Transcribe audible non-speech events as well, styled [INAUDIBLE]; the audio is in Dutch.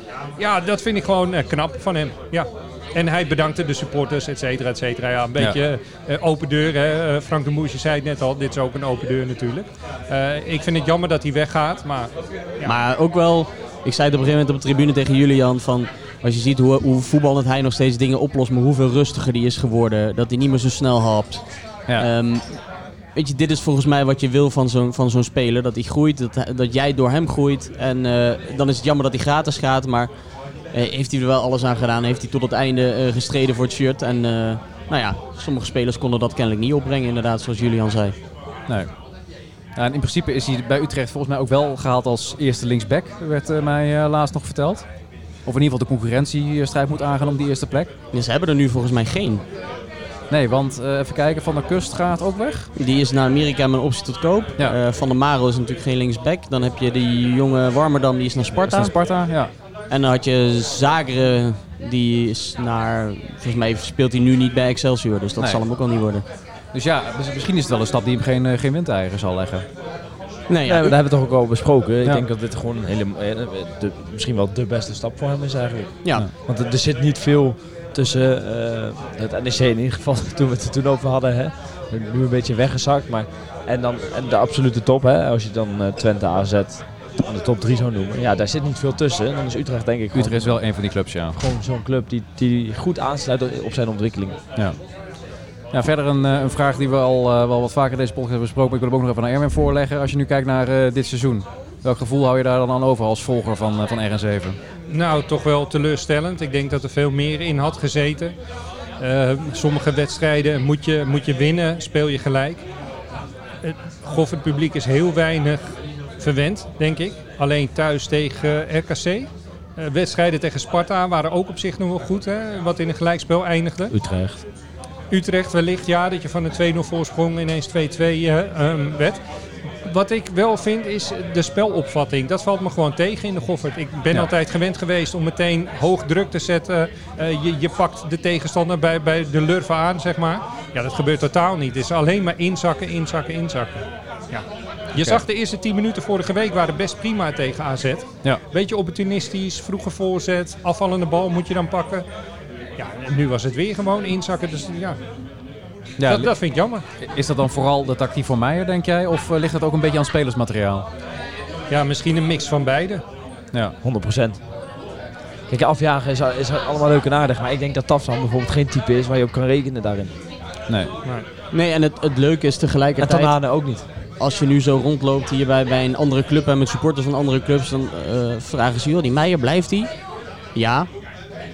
ja, dat vind ik gewoon eh, knap van hem. Ja. En hij bedankte de supporters, et cetera, et cetera. Ja, een beetje eh, open deur. Hè. Eh, Frank de Moesje zei het net al, dit is ook een open deur natuurlijk. Ik vind het jammer dat hij weggaat, maar Ja. Maar ook wel, ik zei het op een gegeven moment op de tribune tegen Julian van... Als je ziet hoe, hoe voetballend hij nog steeds dingen oplost, maar hoeveel rustiger die is geworden. Dat hij niet meer zo snel hapt. Ja. Weet je, dit is volgens mij wat je wil van zo'n van zo'n speler. Dat hij groeit, dat, dat jij door hem groeit. En eh, dan is het jammer dat hij gratis gaat, maar eh, heeft hij er wel alles aan gedaan. Heeft hij tot het einde eh, gestreden voor het shirt. En nou ja, sommige spelers konden dat kennelijk niet opbrengen inderdaad, zoals Julian zei. Nee. Ja, en in principe is hij bij Utrecht volgens mij ook wel gehaald als eerste linksback. Werd mij laatst nog verteld. Of in ieder geval de concurrentiestrijd moet aangaan om die eerste plek. Dus ze hebben er nu volgens mij geen. Nee, want eh, even kijken, Van der Kust gaat ook weg. Die is naar Amerika met een optie tot koop. Ja. Eh, van der Marel is natuurlijk geen linksback. Dan heb je die jonge Warmerdam, die is naar Sparta. Is naar Sparta, ja. En dan had je Zagre, die is naar... Volgens mij speelt hij nu niet bij Excelsior, dus dat Nee. zal hem ook al niet worden. Dus ja, dus misschien is het wel een stap die hem geen, eh, geen windeieren zal leggen. Nee, Ja, ja, dat hebben we toch ook al besproken. Ik denk dat dit gewoon een hele, de, misschien wel de beste stap voor hem is eigenlijk. ja. Want er, er zit niet veel tussen eh, het NEC in ieder geval, [LAUGHS] toen we het er toen over hadden. Hè. Nu een beetje weggezakt, maar en dan en de absolute top, hè, als je dan eh, Twente AZ aan de top 3 zou noemen. Ja, daar zit niet veel tussen. Dan is Utrecht denk ik gewoon, Utrecht is wel een van die clubs, ja. gewoon zo'n club die, die goed aansluit op zijn ontwikkeling. Ja. Ja, verder een, eh, een vraag die we al wel wat vaker in deze podcast hebben besproken. Maar ik wil hem ook nog even aan Erwin voorleggen. Als je nu kijkt naar dit seizoen. Welk gevoel hou je daar dan aan over als volger van, van RN7? Nou, toch wel teleurstellend. Ik denk dat er veel meer in had gezeten. Eh, sommige wedstrijden moet je, moet je winnen, speel je gelijk. Het Goffert publiek is heel weinig verwend, denk ik. Alleen thuis tegen eh, RKC. Eh, wedstrijden tegen Sparta waren ook op zich nog wel goed, hè, wat in een gelijkspel eindigde. Utrecht. Utrecht wellicht, ja, dat je van een 2-0 voorsprong ineens 2-2 eh, ehm, werd. Wat ik wel vind is de spelopvatting. Dat valt me gewoon tegen in de Goffert. Ik ben Ja. altijd gewend geweest om meteen hoog druk te zetten. Eh, je, je pakt de tegenstander bij, bij de lurven aan, zeg maar. Ja, dat gebeurt totaal niet. Het is alleen maar inzakken, inzakken, inzakken. Ja. Je zag de eerste 10 minuten vorige week waren best prima tegen AZ. Ja. Beetje opportunistisch, vroege voorzet, afvallende bal moet je dan pakken. Ja, en nu was het weer gewoon inzakken. Dus ja, Ja, dat, dat vind ik jammer. Is dat dan vooral de tactiek van Meijer, denk jij? Of eh, ligt dat ook een beetje aan spelersmateriaal? Ja, misschien een mix van beide. Ja. 100%. Kijk, afjagen is, is allemaal leuk en aardig, maar ik denk dat Tafsan bijvoorbeeld geen type is waar je op kan rekenen daarin. Nee. Nee, en het, het leuke is En tegelijkertijd... Tanane ook niet. als je nu zo rondloopt hier bij, bij een andere club en met supporters van andere clubs, dan eh, vragen ze, joh, die Meijer, blijft hij? Ja.